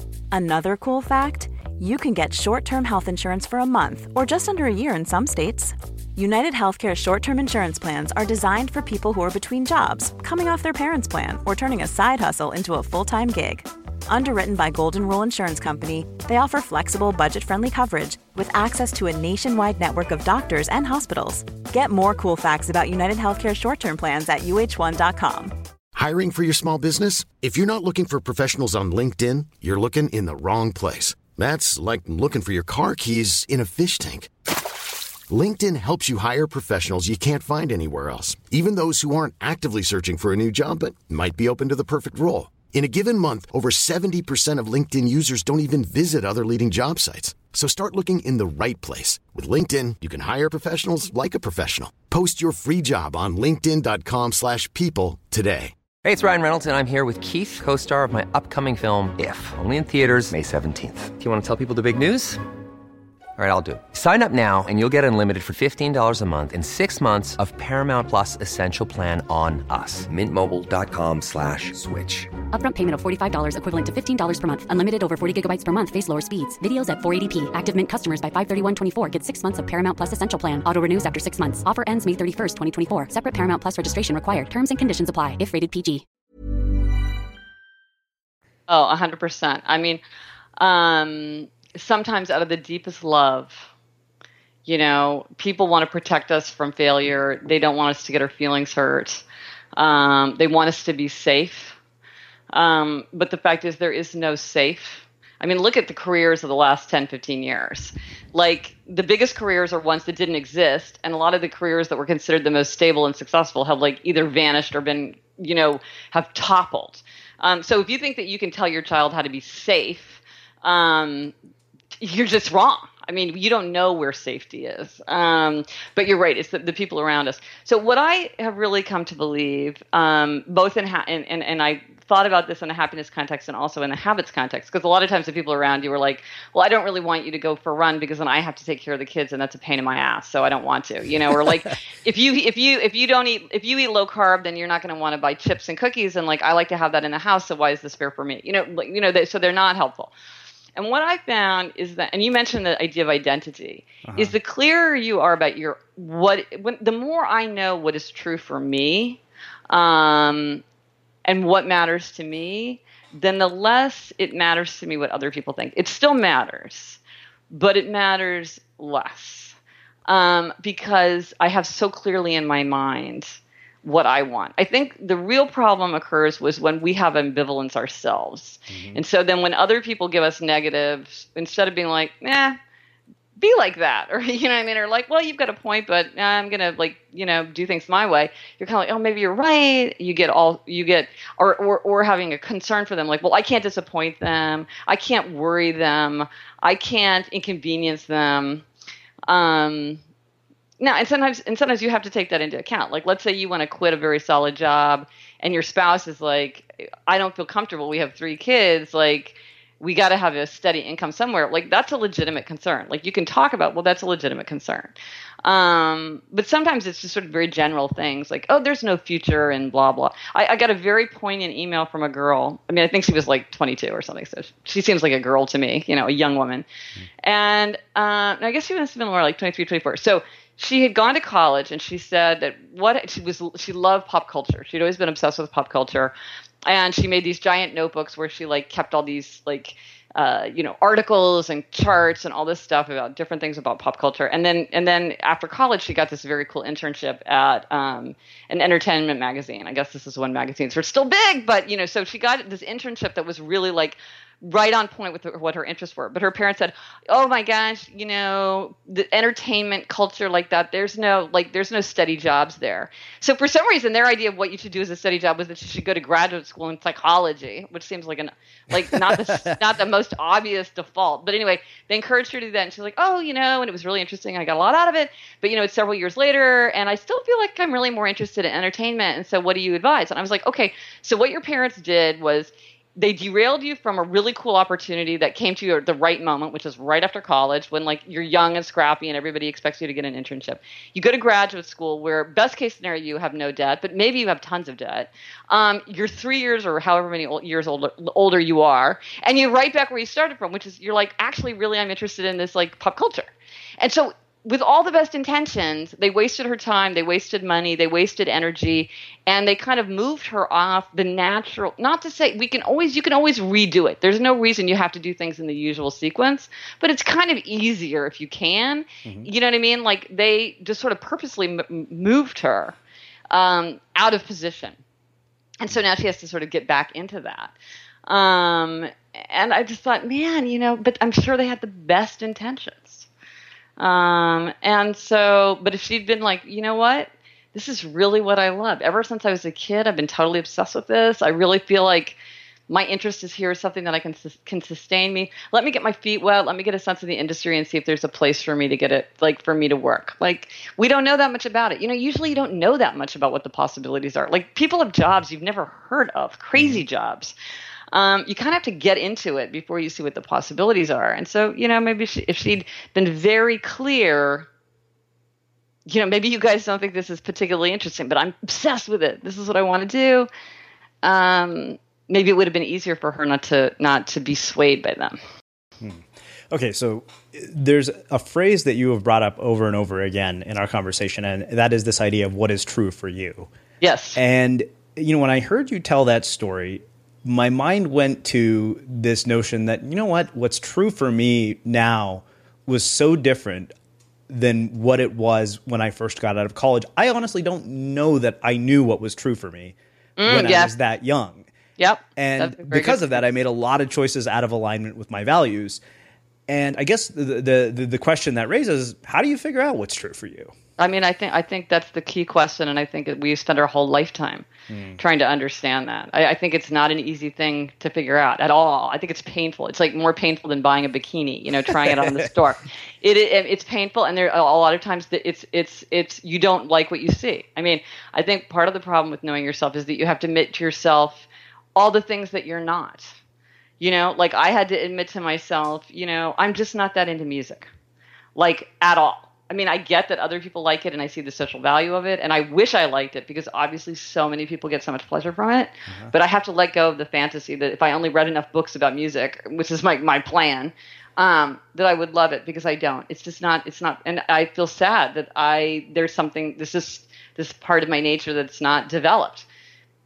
Another cool fact you can get short term health insurance for a month or just under a year in some states. United Healthcare short term insurance plans are designed for people who are between jobs, coming off their parents' plan, or turning a side hustle into a full time gig. Underwritten by Golden Rule Insurance Company, they offer flexible, budget friendly coverage with access to a nationwide network of doctors and hospitals. Get more cool facts about United Healthcare short term plans at uh1.com. Hiring for your small business? If you're not looking for professionals on LinkedIn, you're looking in the wrong place. That's like looking for your car keys in a fish tank. LinkedIn helps you hire professionals you can't find anywhere else, even those who aren't actively searching for a new job but might be open to the perfect role. In a given month, over 70% of LinkedIn users don't even visit other leading job sites. So start looking in the right place. With LinkedIn, you can hire professionals like a professional. Post your free job on linkedin.com slash people today. Hey, it's Ryan Reynolds, and I'm here with Keith, co-star of my upcoming film, If, only in theaters May 17th. Do you want to tell people the big news? All right, I'll do. Sign up now and you'll get unlimited for $15 a month in six months of Paramount Plus Essential Plan on us. Mintmobile.com slash switch. Upfront payment of $45 equivalent to $15 per month. Unlimited over 40 gigabytes per month. Face lower speeds. Videos at 480p. Active Mint customers by 531.24 get six months of Paramount Plus Essential Plan. Auto renews after six months. Offer ends May 31st, 2024. Separate Paramount Plus registration required. Terms and conditions apply if rated PG. Oh, 100%. I mean, um, sometimes out of the deepest love, you know, people want to protect us from failure. They don't want us to get our feelings hurt. Um, they want us to be safe. Um, but the fact is, there is no safe. I mean, look at the careers of the last 10, 15 years. Like, the biggest careers are ones that didn't exist. And a lot of the careers that were considered the most stable and successful have, like, either vanished or been, you know, have toppled. Um, so if you think that you can tell your child how to be safe, um, you're just wrong. I mean, you don't know where safety is. Um, but you're right. It's the, the, people around us. So what I have really come to believe, um, both in, ha- and, and, and I thought about this in a happiness context and also in a habits context, because a lot of times the people around you are like, well, I don't really want you to go for a run because then I have to take care of the kids and that's a pain in my ass. So I don't want to, you know, or like if you, if you, if you don't eat, if you eat low carb, then you're not going to want to buy chips and cookies. And like, I like to have that in the house. So why is this fair for me? You know, like, you know, they, so they're not helpful. And what I found is that, and you mentioned the idea of identity, uh-huh. is the clearer you are about your what, when, the more I know what is true for me, um, and what matters to me, then the less it matters to me what other people think. It still matters, but it matters less um, because I have so clearly in my mind what I want. I think the real problem occurs was when we have ambivalence ourselves. Mm-hmm. And so then when other people give us negatives, instead of being like, eh, be like that or you know what i mean or like well you've got a point but i'm gonna like you know do things my way you're kind of like oh maybe you're right you get all you get or, or or having a concern for them like well i can't disappoint them i can't worry them i can't inconvenience them um now and sometimes and sometimes you have to take that into account. Like let's say you want to quit a very solid job and your spouse is like i don't feel comfortable we have three kids like we got to have a steady income somewhere. Like that's a legitimate concern. Like you can talk about well that's a legitimate concern. Um, but sometimes it's just sort of very general things like oh there's no future and blah blah. I, I, got a very poignant email from a girl. I mean i think she was like 22 or something so she seems like a girl to me you know a young woman. And uh, i guess she must have been more like 23 24 so she had gone to college and she said that what she was she loved pop culture. She'd always been obsessed with pop culture. And she made these giant notebooks where she like kept all these like uh, you know articles and charts and all this stuff about different things about pop culture. And then and then after college she got this very cool internship at um, an entertainment magazine. I guess this is when magazines were still big but you know so she got this internship that was really like right on point with what her interests were. But her parents said, "Oh my gosh, you know, the entertainment culture like that. There's no like, there's no steady jobs there." So for some reason, their idea of what you should do as a steady job was that you should go to graduate school in psychology, which seems like an like not the not the most obvious default. But anyway, they encouraged her to do that, and she's like, "Oh, you know," and it was really interesting. I got a lot out of it. But you know, it's several years later, and I still feel like I'm really more interested in entertainment. And so, what do you advise? And I was like, "Okay, so what your parents did was." They derailed you from a really cool opportunity that came to you at the right moment, which is right after college when like you're young and scrappy and everybody expects you to get an internship. You go to graduate school where best case scenario you have no debt, but maybe you have tons of debt. Um, you're three years or however many old, years older, older you are, and you're right back where you started from, which is you're like actually really I'm interested in this like pop culture. And so with all the best intentions, they wasted her time, they wasted money, they wasted energy, and they kind of moved her off the natural. Not to say we can always, you can always redo it. There's no reason you have to do things in the usual sequence, but it's kind of easier if you can. Mm-hmm. You know what I mean? Like they just sort of purposely m- moved her um, out of position. And so now she has to sort of get back into that. Um, and I just thought, man, you know, but I'm sure they had the best intentions um, and so, but if she'd been like, you know what? This is really what I love. Ever since I was a kid, I've been totally obsessed with this. I really feel like my interest is here, something that I can can sustain me. Let me get my feet wet. Let me get a sense of the industry and see if there's a place for me to get it, like for me to work. Like we don't know that much about it. You know, usually you don't know that much about what the possibilities are. Like people have jobs you've never heard of, crazy mm-hmm. jobs um, you kind of have to get into it before you see what the possibilities are. And so, you know, maybe she, if she'd been very clear, you know, maybe you guys don't think this is particularly interesting, but I'm obsessed with it. This is what I want to do. Um, maybe it would have been easier for her not to not to be swayed by them. Hmm. Okay, so there's a phrase that you have brought up over and over again in our conversation, and that is this idea of what is true for you. Yes. And you know, when I heard you tell that story, my mind went to this notion that you know what what's true for me now was so different than what it was when I first got out of college. I honestly don't know that I knew what was true for me mm, when yeah. I was that young. Yep. And because of that, I made a lot of choices out of alignment with my values. And I guess the, the the the question that raises: is How do you figure out what's true for you? I mean, I think I think that's the key question, and I think we spend our whole lifetime mm. trying to understand that. I, I, think it's not an easy thing to figure out at all. I think it's painful. It's like more painful than buying a bikini, you know, trying it on the store. It, it, it's painful, and there a lot of times that it's it's it's you don't like what you see. I mean, I think part of the problem with knowing yourself is that you have to admit to yourself all the things that you're not. You know, like I had to admit to myself, you know, I'm just not that into music, like at all I mean, I get that other people like it and I see the social value of it. And I wish I liked it because obviously so many people get so much pleasure from it. Uh-huh. But I have to let go of the fantasy that if I only read enough books about music, which is my, my plan, um, that I would love it because I don't. It's just not, it's not, and I feel sad that I, there's something, this is this part of my nature that's not developed.